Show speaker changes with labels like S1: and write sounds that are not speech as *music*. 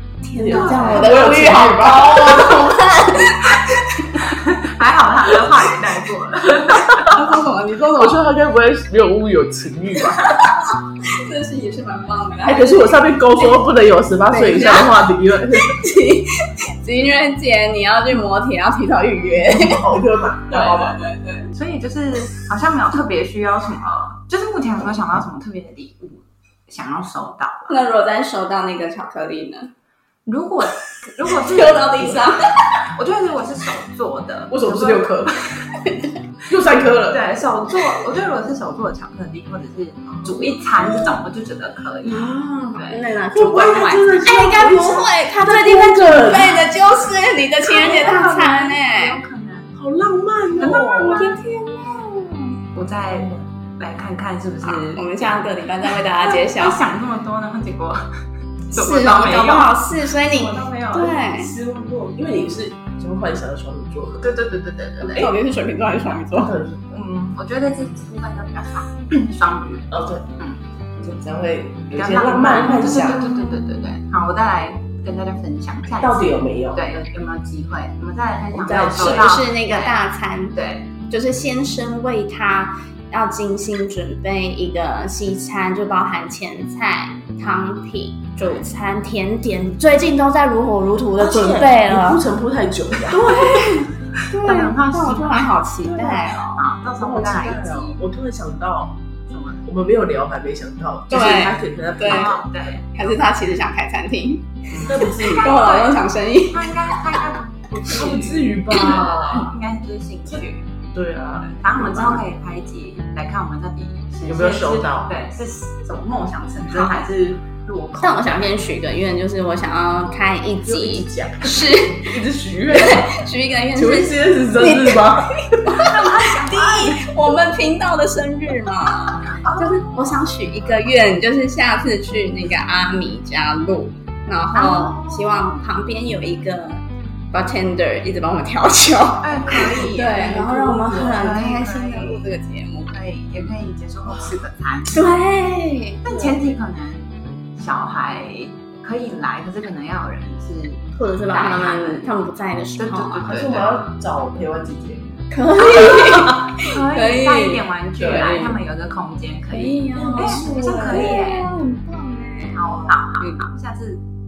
S1: 天哪
S2: 这样我的物欲好高啊！
S3: 还好他的话也带过了。
S2: 他说什么？你说什
S1: 我
S2: 么？
S1: 觉得他该不会没有物有情欲 *laughs* 吧？
S2: 这是也是蛮棒的。
S1: 哎，可是我上面勾说不能有十八岁以下的话题，因为
S2: 情人节你要去摩铁，要提早预约。
S1: 好热嘛，干嘛吧？
S2: 对对，
S3: 所以就是好像没有特别需要什么，就是目前有没有想到什么特别的礼物想要收到？
S2: 那如果再收到那个巧克力呢？
S3: 如果如果 *laughs* 是
S2: 丢到地，上。
S3: 我觉得如果是手做的，
S1: 为什么不是六颗？又三颗了。
S3: 对手做，我觉得如果是手做的巧克力，或者是煮一餐这种，我就觉得可以。对
S2: 那个
S1: 会
S2: 主
S1: 不会
S2: 管
S1: 他
S2: 买。
S1: 真的是？
S2: 哎，应该不会，他最近在准备的就是你的情人节大餐哎。
S3: 有可能，
S1: 好浪漫
S3: 很浪漫
S1: 哦！
S3: 吗
S2: 天哪！
S3: 我再来看看是不是。
S2: 我们下个礼拜再为大家揭晓
S3: 我。想这么多，然后结果
S2: 是
S3: 什么都
S2: 哦，
S3: 没有
S2: 搞不好是，所以
S3: 我
S2: 你
S3: 都没有。
S2: 对，
S1: 失落，因为你是什么幻想的双鱼座？
S3: 对对对对对
S1: 哎
S3: 对对。
S1: 哦
S2: 到底是水瓶座还是双鱼
S1: 我
S2: 座？
S1: 可能是
S3: 嗯，我觉得这部分就比较
S2: *coughs*
S3: 双双鱼，
S1: 哦，对，
S3: 嗯
S1: 嗯，就才会
S3: 比
S1: 有一
S3: 较
S1: 些浪漫幻想。
S3: 对对对对对对对。好，我再来跟大家分享下一次
S1: 到底有没有？
S3: 对有有没有机会，我们再来分享
S1: 再
S3: 到
S1: 说
S2: 是不是那个大餐？
S3: 对
S2: 就是先生为他要精心准备一个西餐，就包含前菜、汤品、主餐、甜点，最近都在如火如荼的准
S1: 而
S2: 备
S1: 且你铺
S2: 了。
S1: 陈铺太久了。
S2: 对，
S3: 等很
S2: 但
S3: 放心
S2: 我突然好期待哦。
S3: 啊，到时候我再来一集。
S1: 我突然想到，
S3: 什么？
S1: 我们没有聊，还没想到，就是
S2: 对
S1: 他可能在
S2: 对
S3: 哦对，
S2: 还是他其实想开餐厅，
S1: 那不至于，
S2: *laughs* 跟我老公抢生意？
S3: 他应该他应该不至
S1: 不
S3: 于，
S1: 至于吧？
S3: 应该就是兴趣。
S1: 对啊，
S3: 反正我们之后可以拍一集来看我们到底是
S1: 有没有收到
S3: 对，是什么梦想成真还是落空？
S2: 但我想先许个愿，就是我想要开一
S1: 就一
S2: 集
S1: 直讲，
S2: 是
S1: 一直许 *laughs* 愿。
S2: 许一个愿
S1: 请问
S2: 是
S1: 今天是生日吗？
S2: 我们频道的生日嘛，就是我想许一个愿，就是下次去那个阿米家录，然
S3: 哦
S2: 后希望旁边有一个 bartender 一直帮我调酒，
S3: 哎，可以，
S2: 对，然后让我们很开心的录这个节目。
S3: 可以，哎也可以接受后吃个 *laughs* 餐，
S2: 对，
S3: 但前提可能小孩可以来，可是可能要有人是
S2: 或者是把他们他们不在的时候啊，
S1: 还是我们要找陪玩姐姐？
S2: 可以，
S3: 可以带一点玩具来，他们有个空间可以。
S2: 呀
S3: 哎好像可以耶
S2: 啊对啊很棒哎。
S3: 好好好
S2: 嗯
S3: *laughs* 好，下次